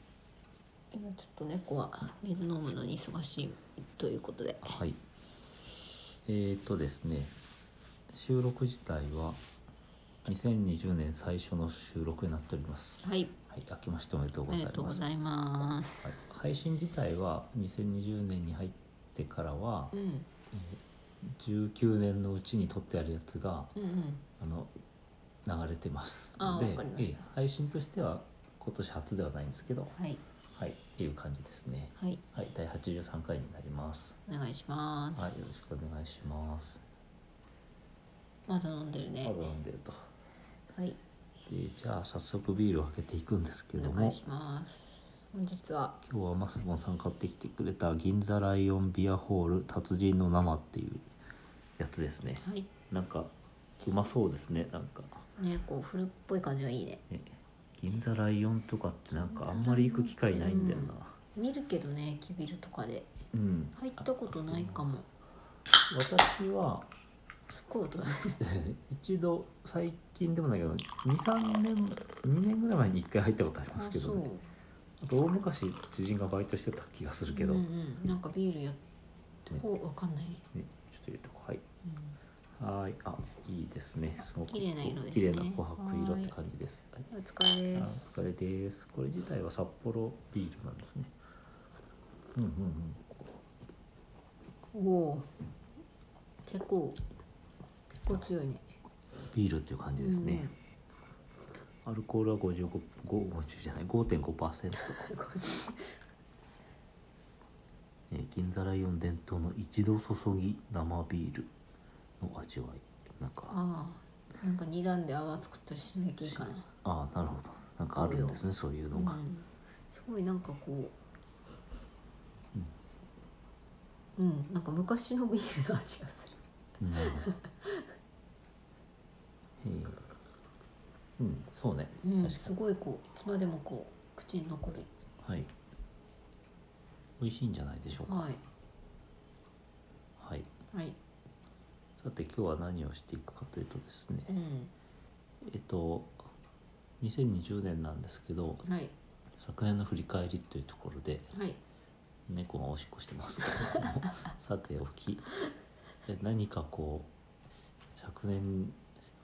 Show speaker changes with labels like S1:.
S1: 今ちょっと猫は水飲むのに忙しいということで。
S2: はい。えっ、ー、とですね、収録自体は2020年最初の収録になっております。
S1: はい、
S2: はい、明けましておめでとう
S1: あ
S2: ござ
S1: り
S2: い
S1: がとうご
S2: ます。
S1: ざいます。
S2: はい、配信自体は2020年に入ってからは
S1: う、ん、
S2: 19年のうちに撮ってあるやつが
S1: うん、うん、
S2: あの流れてます
S1: あ
S2: で
S1: わかりました
S2: ええ配信としては今年初ではないんですけど、
S1: はい、
S2: はい、っていう感じですね。
S1: はい、
S2: はい、第83回になります。
S1: お願いします。
S2: はい、よろしくお願いします。
S1: まだ飲んでる
S2: ま
S1: ね
S2: だ。飲んでると。
S1: はい、
S2: で、じゃあ早速ビールを開けていくんですけど
S1: お願
S2: も
S1: い、します。本日は、
S2: 今日はマスボンさん買ってきてくれた銀座ライオンビアホール達人の生っていうやつですね。
S1: はい、
S2: なんかうまそうですね。なんか、
S1: ね、こう古っぽい感じがいいね。
S2: ね、銀座ライオンとかってなんかあんまり行く機会ないんだよな。
S1: 見るけどね、キビルとかで
S2: うん。
S1: 入ったことないかも。
S2: 私は
S1: すっごい音だね。
S2: 一度最近でもないけど23年2年ぐらい前に1回入ったことありますけどね
S1: う。
S2: あと大昔知人がバイトしてた気がするけど、
S1: うん
S2: ね
S1: うん、なんかビールやってほうわかんないね、
S2: ちょっと入れとこうはい
S1: うん
S2: はーいあいいですねすごく
S1: 綺麗な色ですね
S2: 綺麗な琥珀色って感じですはい、
S1: お疲れ
S2: あ
S1: です
S2: お疲れですこれ自体は札幌ビールなんですねうんうんうん
S1: おおー結構結構強いね
S2: ビールっていう感じですね、アルコールは55 5 50じゃない5.5%、
S1: うんこれ
S2: ね、銀座ライオン伝統の一度注ぎ生ビールの味わいなんか
S1: ああなんか二段で泡作ったりしなきゃいいかな、
S2: ああなるほどなんかあるんですねそういう
S1: う
S2: のが、
S1: ん、すごいなんかこううん、なんか昔のビールの味がする
S2: うんなるほどへえうんそうね、
S1: うん
S2: 確か
S1: すごいこういつまでもこう口に残る
S2: にはい美味しいんじゃないでしょうか
S1: は
S2: はい
S1: いはい
S2: さて今日は何をしていくかというとですね
S1: うん
S2: えっと2020年なんですけど
S1: はい
S2: 昨年の振り返りというところで
S1: はい
S2: 猫がおしっこしてますけ れどもさておきえ何かこう昨年